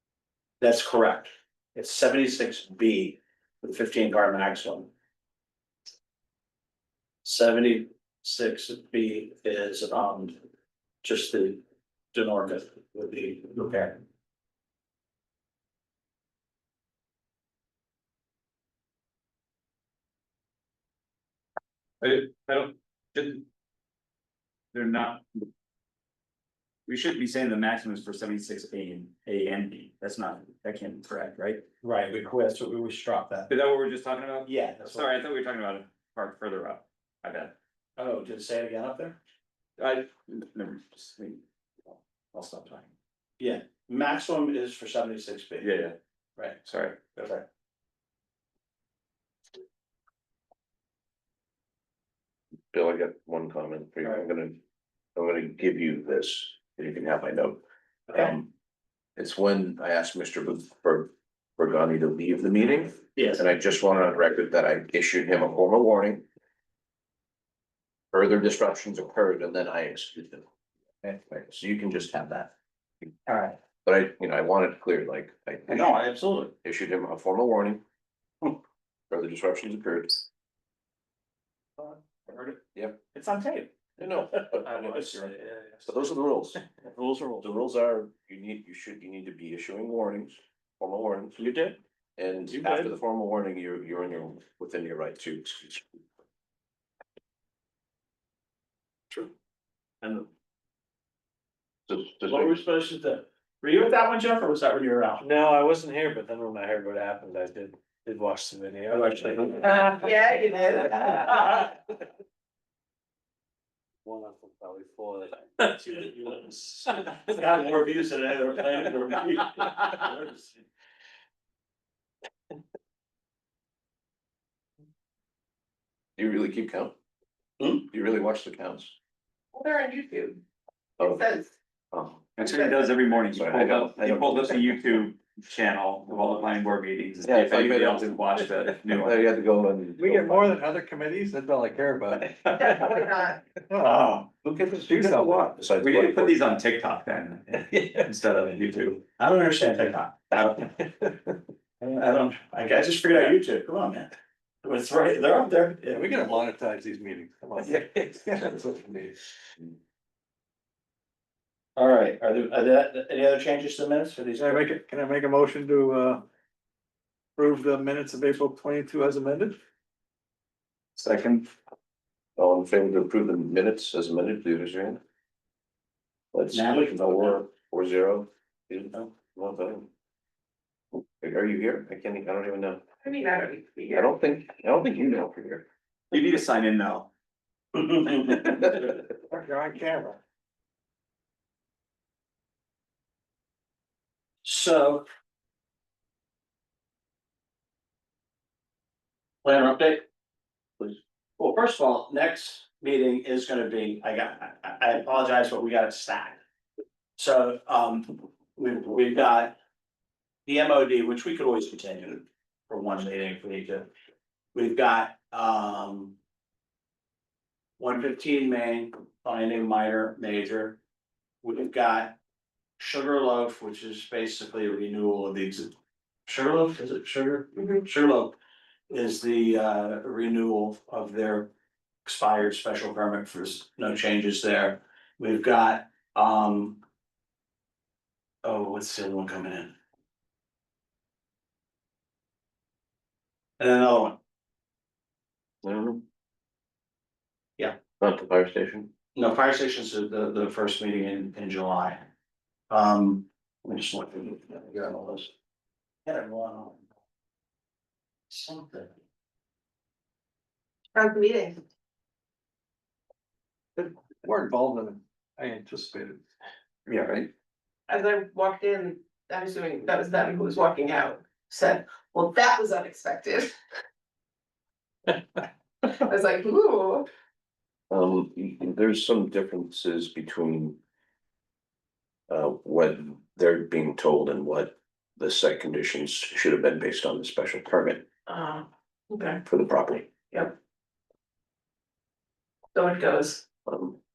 That's correct. It's seventy-six B with fifteen car maximum. Seventy-six B is, um, just the denormant would be. Okay. I don't, didn't. They're not. We should be saying the maximum is for seventy-six A and A and B, that's not, that can't be correct, right? Right, we quit, so we, we struck that. Is that what we we're just talking about? Yeah. that's what- Sorry, I thought we were talking about a part further up, I bet, Oh, did it say it again up there? I, never, just, wait. I'll stop talking. Maximum is for seventy-six B. Yeah, yeah, Right, sorry. okay. Bill, I got one comment for you. I'm gonna, I'm gonna give you this, and you can have my note. Um, it's when I asked Mr. Booth for, for Gandhi to leave the meeting, Yes, and I just wanted on record that I issued him a formal warning. Further disruptions occurred, and then I excused him. Okay, so you can just have that. all right. But I, you know, I wanted it clear, like, I No, absolutely. issued him a formal warning. Further disruptions occurred. I heard it. Yep. It's on tape. You know, but- I was, uh, so those are the rules. Rules are rules. The rules are, you need, you should, you need to be issuing warnings, formal warnings. You did. And You after did. the formal warning, you're, you're in your, within your right to excuse. True. And Does- does what were we it- supposed to do? Were you at that one, Jeff, or was that when you were out? No, I wasn't here, but then when I heard what happened, I did, did watch the video, actually. Yeah, you did. One of them probably four. Got more views than I ever planned or viewed. Do you really keep count? Hmm? Do you really watch the counts? Well, they're on YouTube. Oh, It says, oh, That's what he does every morning, he Sorry, I pulled up, don't- I he don't- pulled up the YouTube channel of all the planning board meetings, and see Yeah, if so you anybody don't- else had watched the new Now one. you had to go and. We get more than other committees, that's all I care about. definitely not. Oh, Who gets to do something? Besides. We need to put these on TikTok then, instead of YouTube. I don't understand TikTok. I don't- I don't- I don't, I guess just figured out YouTube, come on, man. It's right, they're up there. Yeah, we gotta monetize these meetings, come on. That's what we need. All right, are there, are there any other changes to the minutes for these? Can I make it, can I make a motion to, uh, approve the minutes of April twenty-two as amended? Second, All in favor Oh, to approve the minutes as amended, please raise your hand. Let's, Now we can vote four, now. four zero. You don't- you want that? Are you here? I can't, e- I don't even know. I mean, I don't need to be I here. don't think, I don't think you know for here. you need to sign in now. You're on camera. So. Planner update? Please. Well, first of all, next meeting is gonna be, I got, I- I, I apologize, but we got it stacked. So, um, we, we've got. The MOD, which we could always continue for one meeting if we need to. We've got, um. One fifteen main, finding minor, major. We've got Sugarloaf, which is basically a renewal of the exi- Sugarloaf, is it Sugar? Sugarloaf is the uh renewal of their expired special permit for s- no changes there. We've got um. Oh, what's the other one coming in? And another one, I don't know. Yeah. Not the fire station. no, fire station's the the the first meeting in in July. Um, let me just look, I got all those. Had it wrong on. Something. How's the meeting? More involved than I anticipated. Yeah, right? As I walked in, I'm assuming that was them who was walking out, said, well, that was unexpected. I was like, ooh, Um, y- there's some differences between. Uh, what they're being told and what the site conditions should have been based on the special permit uh, okay, for the property. so it goes. Um,